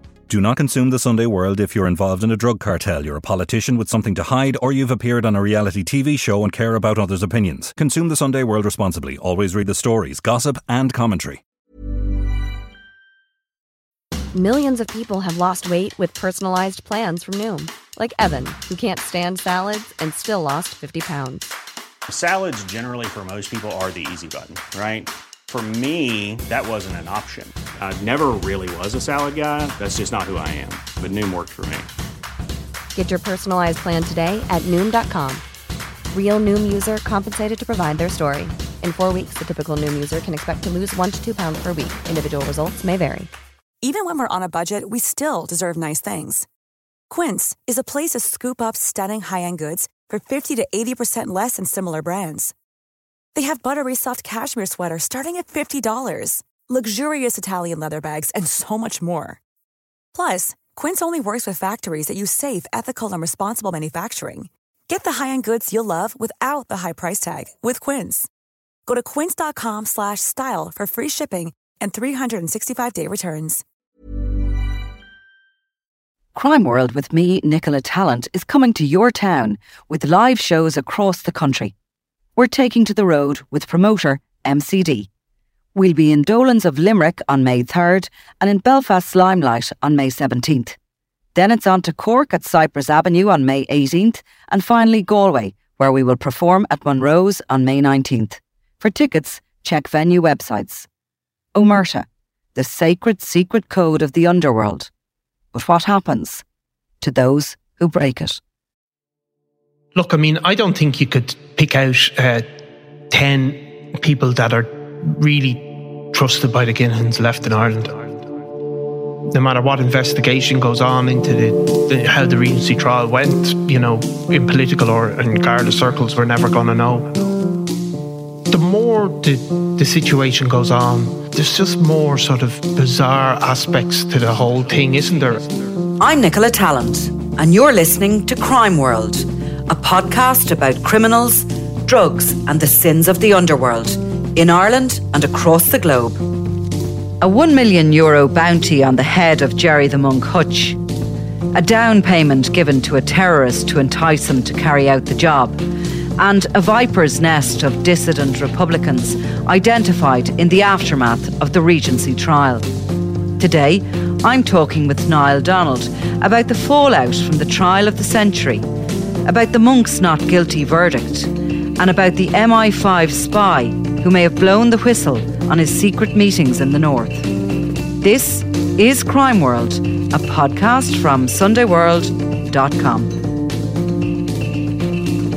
Do not consume the Sunday World if you're involved in a drug cartel, you're a politician with something to hide, or you've appeared on a reality TV show and care about others' opinions. Consume the Sunday World responsibly. Always read the stories, gossip, and commentary. Millions of people have lost weight with personalized plans from Noom, like Evan, who can't stand salads and still lost 50 pounds. Salads, generally, for most people, are the easy button, right? For me, that wasn't an option. I never really was a salad guy. That's just not who I am. But Noom worked for me. Get your personalized plan today at Noom.com. Real Noom user compensated to provide their story. In four weeks, the typical Noom user can expect to lose one to two pounds per week. Individual results may vary. Even when we're on a budget, we still deserve nice things. Quince is a place to scoop up stunning high end goods for 50 to 80% less than similar brands. They have buttery soft cashmere sweaters starting at $50, luxurious Italian leather bags, and so much more. Plus, Quince only works with factories that use safe, ethical, and responsible manufacturing. Get the high-end goods you'll love without the high price tag with Quince. Go to quince.com/style for free shipping and 365-day returns. Crime World with me, Nicola Tallant, is coming to your town with live shows across the country we're taking to the road with promoter MCD. We'll be in Dolan's of Limerick on May 3rd and in Belfast's Limelight on May 17th. Then it's on to Cork at Cyprus Avenue on May 18th and finally Galway, where we will perform at Monroe's on May 19th. For tickets, check venue websites. Omerta, the sacred secret code of the underworld. But what happens to those who break it? Look, I mean, I don't think you could pick out uh, 10 people that are really trusted by the Kinahans left in Ireland. No matter what investigation goes on into the, the, how the Regency trial went, you know, in political or in Garda circles, we're never going to know. More the, the situation goes on, there's just more sort of bizarre aspects to the whole thing, isn't there? I'm Nicola Tallant, and you're listening to Crime World a podcast about criminals, drugs, and the sins of the underworld in Ireland and across the globe. A 1 million euro bounty on the head of Gerry the Monk Hutch. A down payment given to a terrorist to entice him to carry out the job. And a viper's nest of dissident Republicans identified in the aftermath of the Regency trial. Today, I'm talking with Niall Donald about the fallout from the trial of the century about the monk's not guilty verdict, and about the MI5 spy who may have blown the whistle on his secret meetings in the north. This is Crime World, a podcast from SundayWorld.com.